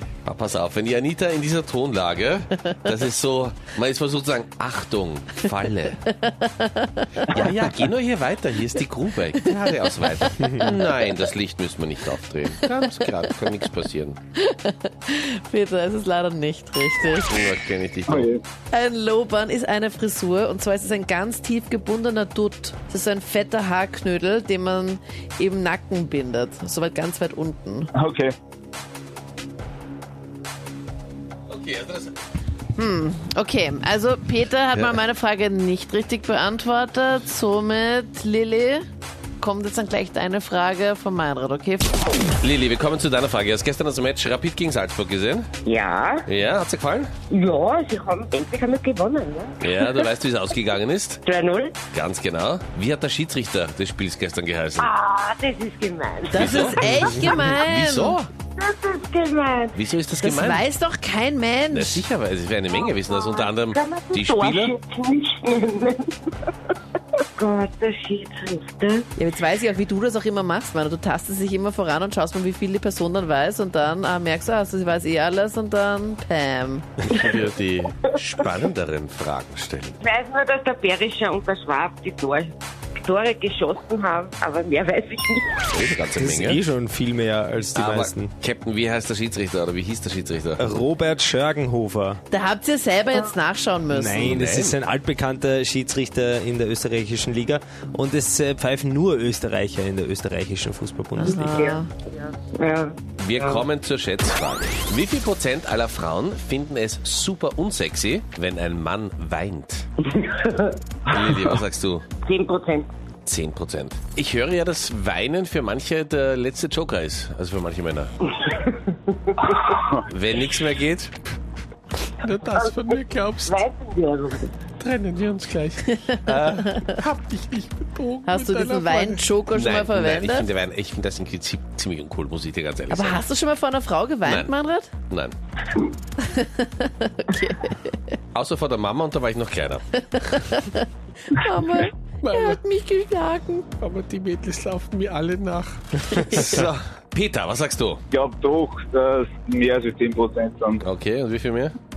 Aber pass auf, wenn die Anita in dieser Tonlage, das ist so, man ist versucht zu sagen, Achtung, Falle. Ja, ja, geh nur hier weiter, hier ist die Grube, geradeaus weiter. Nein, das Licht müssen wir nicht aufdrehen. Ganz klar, kann nichts passieren. Peter, es ist leider nicht richtig. Nur kenne ich dich Oh, noch. je. Ein Lobern ist eine Frisur und zwar ist es ein ganz tief gebundener Dutt. Das ist ein fetter Haarknödel, den man im Nacken bindet. Soweit ganz weit unten. Okay. Okay, also das- Okay, also Peter hat Ja. mal meine Frage nicht richtig beantwortet. Somit, Lilly, kommt jetzt dann gleich deine Frage von Meinrad, okay? Lili, wir kommen zu deiner Frage. Du hast gestern das Match Rapid gegen Salzburg gesehen. Ja, Ja, hat's dir gefallen? ja, sie haben endlich einmal gewonnen. Ne? Ja, du weißt, wie es ausgegangen ist. 3-0. Ganz genau. Wie hat der Schiedsrichter des Spiels gestern geheißen? Ah, das ist gemein. Das Wieso? ist echt gemein. Wieso? Das ist gemein. Wieso ist das, ähm, Das gemeint? weiß doch kein Na Mensch. sicher, weil es wäre eine Menge wissen, dass unter anderem Kann man die Dorf Spieler. jetzt nicht nehmen. Oh Gott, der Schiedsrichter. Ja, jetzt weiß ich auch, wie du das auch immer machst, Meinrad. Du tastest dich immer voran und schaust mal, wie viel die Person dann weiß und dann ah, merkst du, ah, sie weiß eh alles und dann, pam. Wir die spannenderen Fragen stellen. Ich weiß nur, dass der Berischer und der Schwab die Tor- Tore geschossen haben, aber mehr weiß ich nicht. Das ist eine Oh, ganze Das ist Menge. eh schon viel mehr als die Aber meisten. Captain, wie heißt der Schiedsrichter oder wie hieß der Schiedsrichter? Robert Schörgenhofer. Da habt ihr selber jetzt nachschauen müssen. Nein, das Nein. ist ein altbekannter Schiedsrichter in der österreichischen Liga und es äh, pfeifen nur Österreicher in der österreichischen Fußball-Bundesliga. Ah, Ja. Wir kommen zur Schätzfrage. Wie viel Prozent aller Frauen finden es super unsexy, wenn ein Mann weint? Lili, was sagst du? 10 Prozent. 10 Prozent. Ich höre ja, dass Weinen für manche der letzte Joker ist, also für manche Männer. Wenn nichts mehr geht, wenn du das von mir glaubst, Weißen wir also. trennen wir uns gleich. hab dich nicht betrogen. Hast du diesen Wein-Joker schon mal Nein, nein, verwendet? ich finde Wein, ich finde das im Prinzip ziemlich uncool, muss ich dir ganz ehrlich aber sagen. hast du schon mal vor einer Frau geweint, Nein. Manfred? Nein. Außer vor der Mama und da war ich noch kleiner. Mama, er hat mich geschlagen. Aber die Mädels laufen mir alle nach. so. Peter, was sagst du? Ich glaube doch, dass mehr als 10% sind. Okay, und wie viel mehr?